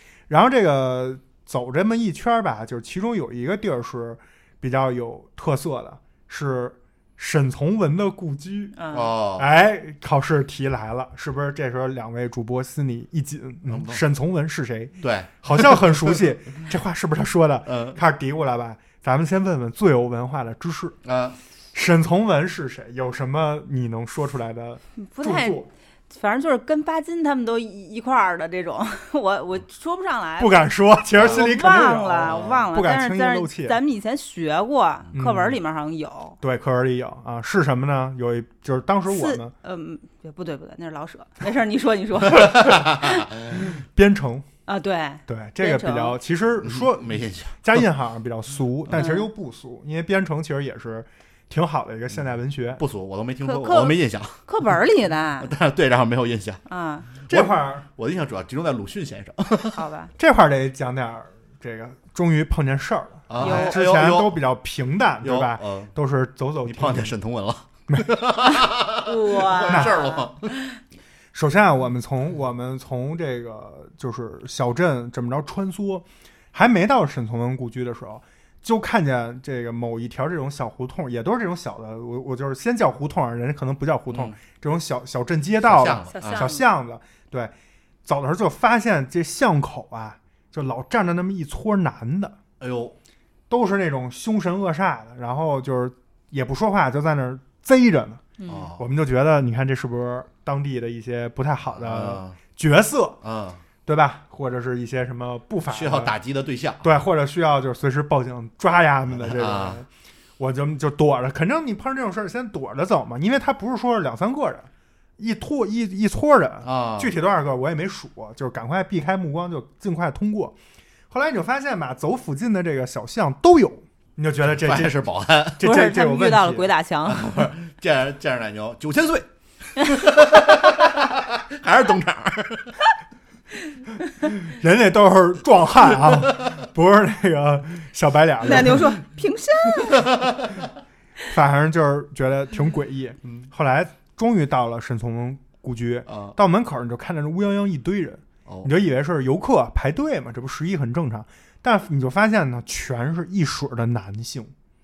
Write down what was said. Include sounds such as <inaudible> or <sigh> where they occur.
然后这个走这么一圈儿吧，就是其中有一个地儿是比较有特色的，是沈从文的故居。嗯，哦，哎，考试题来了，是不是？这时候两位主播心里一紧，嗯嗯沈从文是谁？对，好像很熟悉， <laughs> 这话是不是他说的？嗯开始嘀咕了吧？咱们先问问最有文化的知识，啊，沈从文是谁？有什么你能说出来的不著太，作？反正就是跟巴金他们都一一块儿的这种，我我说不上来，不敢说，其实心里哎肯我定忘有。哦了，我忘了，不敢但轻易是但露是怯咱们以前学过，嗯课文里面好像有。对，课文里有啊，是什么呢？有一就是当时我四们嗯，对不对不对，那是老舍。没事儿，你说你 <laughs> 说编程，啊，对，对这个比较，其实说嗯没印象，加印好像比较嗯俗，但其实又不俗，因为编程其实也是挺好的一个现代文学。不俗，我都没听说可过，可我都没印象， <laughs> 课本里 <laughs> 的但是对，然后没有印象，啊，这块儿我的印象主要集中在鲁迅先生好 <laughs> 吧，这块儿得讲点儿这个，终于碰见事儿了。啊，有哎之前都比较平淡，有对吧？嗯，都是走走你停碰见停。沈从文了，哇，啊 <laughs> 事儿了，首先啊，我们从我们从这个就是小镇这么着穿梭，还没到沈从文故居的时候，就看见这个某一条这种小胡同，也都是这种小的，我我就是先叫胡同啊，人家可能不叫胡同，嗯这种小小镇街道啊吧小巷子小巷小巷子。对，走的时候就发现这巷口啊，就老站着那么一撮男的，哎呦，都是那种凶神恶煞的，然后就是也不说话，就在那儿贼着呢。嗯，我哦，们就觉得，你看这是不是当地的一些不太好的嗯角色，嗯，对吧？或者是一些什么不法的需要打击的对象，对，或者需要就是随时报警抓呀他们的这种人，啊我就就躲着。肯定你碰上这种事儿，先躲着走嘛，因为他不是说是两三个人，一拖一一撮人，啊，具体多少个我也没数，就是赶快避开目光，就尽快通过。后来你就发现吧，走附近的这个小巷都有，你就觉得这发这现是保安，这不这是这他有们问遇题啊到了鬼打墙，见着见着奶牛九千 <laughs> 岁，还是登场，人家都是壮汉啊， <laughs> 不是那个小白脸儿。奶牛说平身，反正就是觉得挺诡异。嗯后来终于到了沈从文故居，啊，到门口儿你就看着乌泱泱一堆人，哦你，就以为是游客排队嘛，这不十一很正常。但你就发现呢，全是一水儿的男性，